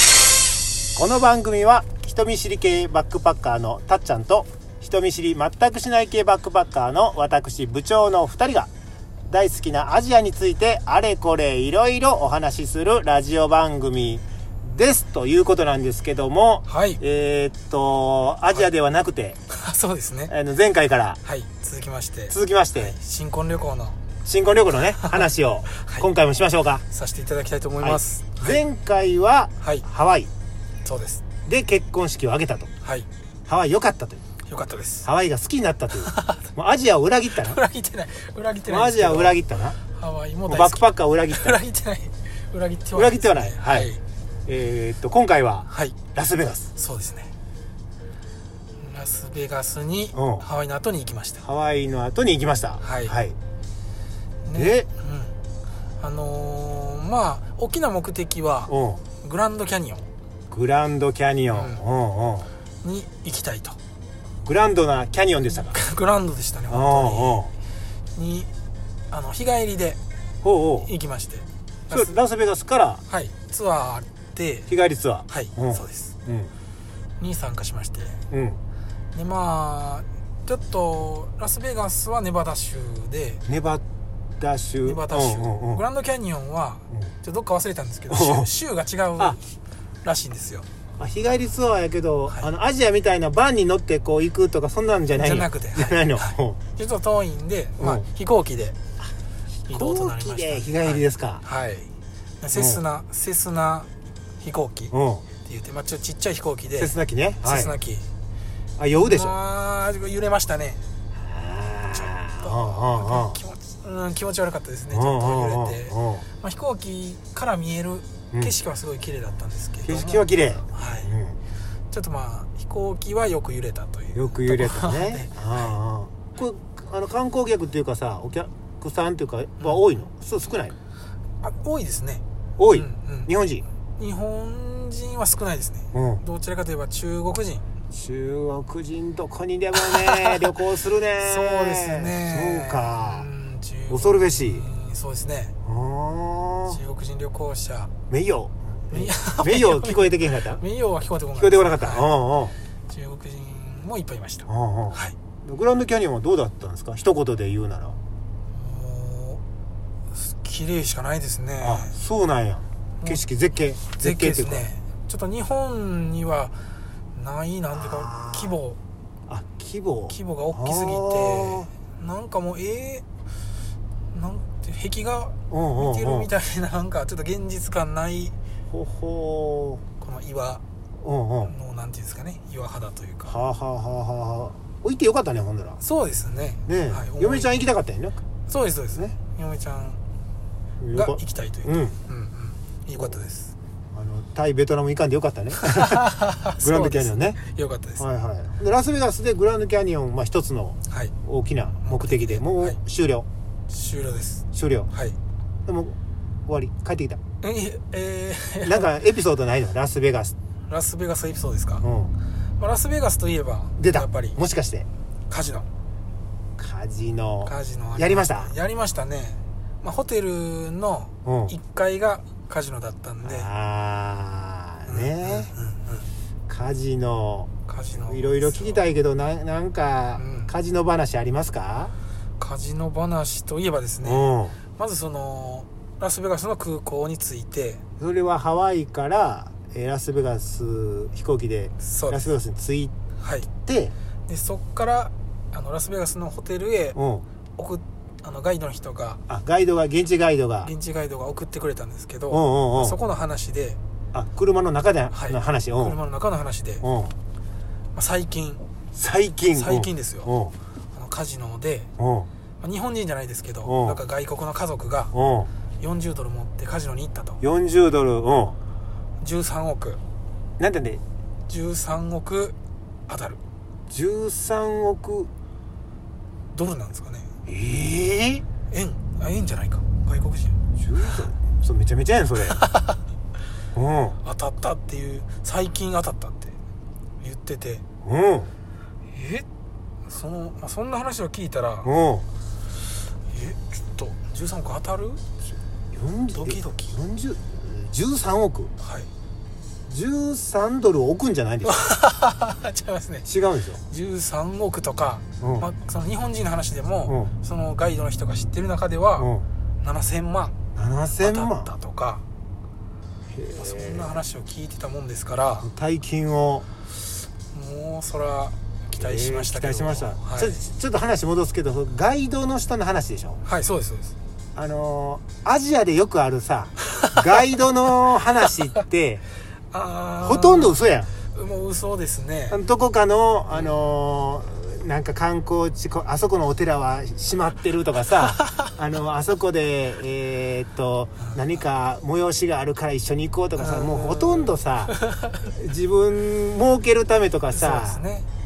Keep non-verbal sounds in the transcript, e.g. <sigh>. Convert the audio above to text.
この番組は人見知り系バックパッカーのたっちゃんと人見知り全くしない系バックパッカーの私部長の2人が大好きなアジアについてあれこれいろいろお話しするラジオ番組ですということなんですけども、はい <laughs> えーっとアジアではなくて、そうですねあの前回からはい続きまして続きまして、新婚旅行の新婚旅行のね話を <laughs> はい今回もしましょうか、させていただきたいと思いますはい前回ははい、ハワイそうですで結婚式を挙げたとはいハワイ良かったというよかったですハワイが好きになったというもうアジアを裏切ったな <laughs> 裏切ってない裏切ってもなういアジアを裏切切ったなハワイももう <laughs> 大バ好ックきパッカーを裏切った裏切ってない裏切っては裏切ってはないはいはい、えーっと今回ははい、ラスベガスそうですねラスベガスにうんハワイの後に行きましたハワイの後に行きましたはいはい、ねでうんあのーまあ大きな目的はうんグランドキャニオングランドキャニオン、ううんんうんに行きたいとグランドなキャニオンでしたか <laughs> グランドでしたねうんうん本当ににあの日帰りでほうほう行きましてそれラスベガスからはいツアーあって日帰りツアーはい、うんそうですうんに参加しましてうんでまあちょっとラスベガスはネバダ州でネバダ州ネバダ州、うんうんうんグランドキャニオンはうんちょっとどっか忘れたんですけどうん州州が違うあらしいんですよあ日帰りツアーやけど、はいあのアジアみたいなバンに乗ってこう行くとかそんなんじゃないのじゃなくてはいじゃないの、はいうんちょっと遠いんで、まうあん、飛行機で飛移動とな行り機ましたで日帰りですか、はい、セスナ、セスナ飛行機ってう言って、まあ、ちょっとちっちゃい飛行機んでセスナ機ね、セスナ機、あ酔うでしょ、まあ揺れましたねあちょあっと気持ち,、うん、気持ち悪かったですねうちんうょっんうんとうん揺れて、うんうんうんまあ、飛行機から見える景色はすごい綺麗だったんですけども、景色は綺麗、はい、う、ちょっとまあ飛行機はよく揺れたというんよく揺れたね、ところではいああこれあの観光客っていうかさお客さんっていうかは多いの、そう少ないあ多いですね多い、うんうん日本人、日本人は少ないですねうん、どちらかといえば中国人中国人どこにでも <laughs> ね旅行するねそうですねそうかうん中国恐るべしうんそうですねあー中国人旅行者名誉名名誉聞こえてけへんかった名誉は聞こえてこな聞かこえってたこなかった、はうい中国人もいっぱいいましたんうんうんうんはいグランドキャニオンはどうだったんですか一言で言うならもうす綺麗しかないですねあそうなんや景色絶景絶景ですっていうかねちょっと日本にはないなんていうあーか規模あ規模規模が大きすぎてなんかもうええなんて壁画見てるみいたいななんかちょっと現実感ないほほこの岩ーうんうんはのなんていうんですかね岩肌というあかはあはあはあ置いてよかったねほんならねそうですねえ、はい思い嫁ちゃん行きたかったよねそうですそうですね嫁ちゃんよがか行きたいというう、んうんうん、よかったです <laughs> あのタイベトナム行かんでよかったねグランドキャニオンねそうですよかったです、はいはいでラスベガスでグランドキャニオン、まあ、一つのはい、大きな目的でもはうい終了、終了です終了はいでも終わり帰ってきたえーえーなんかエピソードないのラスベガス、ラスベガスエピソードです <laughs> か、うん、まあ、ラスベガスといえば出たやっぱりもしかしてカジノカジノカジノやりましたやりましたね、まあ、ホテルのうん1階がカジノだったんで、ああね、うんうんうんカジノカジノいろいろ聞きたいいけどななんか、うんカジノ話ありますか、カジノ話といえばですね、うんまずそのラスベガスの空港に着いてそれはハワイからえーラスベガス飛行機でそうでラスすベガスに着いはいてでそっからあのラスベガスのホテルへうん送っあのガイドの人があガイドが現地ガイドが現地ガイドが送ってくれたんですけうんど、うんうんそこの話で、あ車の中ではいの話、うん車の中の話で、まうんあ、最近最近最近ですうよんあのカジノで、うんまあ、日本人じゃないですけうどんなんか外国の家族がうん40ドル持ってカジノに行ったと40ドルうん13億なんてね13億当たる13億ドルなんですかねええ円あ円じゃないか外国人10ドルそうめちゃめちゃやんそ <laughs> れうん当たったっていう最近当たったって言っててうんえその、まあ、そんな話を聞いたらうんえちょっと13個当たる40ドキドキ40 13億はい <laughs> 13ドル置くんじゃないであ違いますね <laughs> しょ違うんですよ13億とか、うんまあ、その日本人の話でも、そのガイドの人が知ってる中では、うん7000万当7000たっ万たとか、まあそんな話を聞いてたもんですから大金をもうそら期待しましたえー期けど待しました、はいちょちょっと話戻すけどガイドの人の話でしょはいそうですそうですあのーアジアでよくある <laughs> さガイドの話ってあーほとんど嘘やんもう嘘ですねあのどこかの、あのーなんか観光地こあそこのお寺は閉まってるとか <laughs> さあのあそこでえーっと何か催しがあるから一緒に行こうとかさうんもうほとんどさ自分儲けるためとかそうさですね